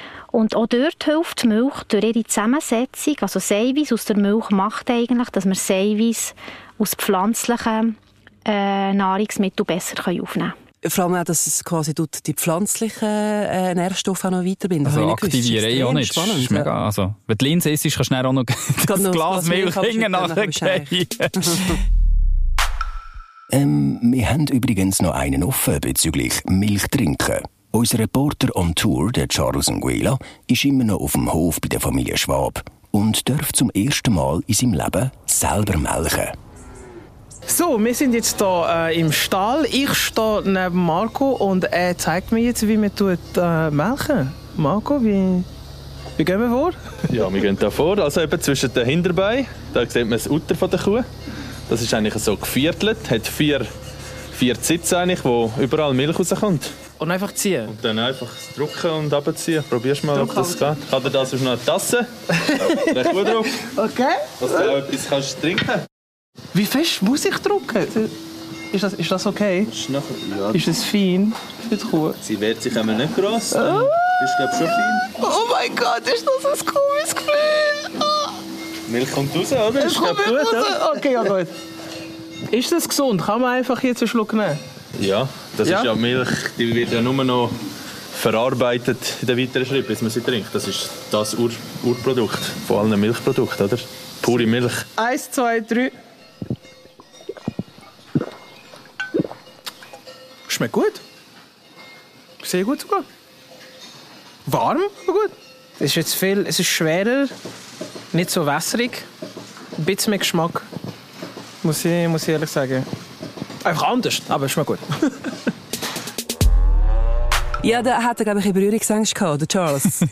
Und auch dort hilft die Milch durch ihre Zusammensetzung, also das Eiweiß aus der Milch macht eigentlich, dass wir das Eiweiß aus pflanzlichen äh, Nahrungsmitteln besser aufnehmen können. Vor allem auch, dass es quasi die pflanzlichen äh, Nährstoffe auch noch weiterbindet. Also aktivieren eh auch nicht. Spannend, ist mega, also, wenn du Linse isst, kannst du schnell auch noch das Glas Milch hinten nachher ähm, Wir haben übrigens noch einen offen bezüglich Milchtrinken. Unser Reporter on Tour, der Charles Nguela, ist immer noch auf dem Hof bei der Familie Schwab und darf zum ersten Mal in seinem Leben selber melken. So, wir sind jetzt hier äh, im Stall. Ich stehe neben Marco und er zeigt mir jetzt, wie man tut, äh, melken. Marco, wie, wie gehen wir vor? Ja, wir gehen hier vor. Also eben zwischen den Hinterbeinen, da sieht man das Uter von der Kuh. Das ist eigentlich so geviertelt, hat vier, vier Sitze eigentlich, wo überall Milch rauskommt. Und einfach ziehen? Und dann einfach drücken und abziehen. Probierst mal, ob das geht. Kann dir das auf eine Tasse? Recht gut drauf. Okay. Dass du auch etwas kannst trinken Wie fest muss ich drücken? Ist das, ist das okay? Ist, nachher, ja. ist das fein für die Kuh? Sie wehrt sich einmal nicht gross. Dann oh. ist glaube schon fein. Oh mein Gott, ist das ein komisches Gefühl? Oh. Milch kommt raus, oder? Es kommt gut, raus. Oder? Okay, ja gut. Ist das gesund? Kann man einfach jetzt einen Schluck nehmen? Ja, das ja. ist ja Milch, die wird ja nur noch verarbeitet in den weiteren Schritten, bis man sie trinkt. Das ist das Ur Urprodukt von allen Milchprodukten, oder? Pure Milch. Eins, zwei, drei. Schmeckt gut. Sehr gut sogar. Warm, aber gut. Es ist jetzt viel, es ist schwerer, nicht so wässrig. Ein bisschen mehr Geschmack, muss ich, muss ich ehrlich sagen. Einfach anders, aber schmeckt gut. Ja, da hat er, glaube ich, eine Berührungsängste gehabt, der Charles.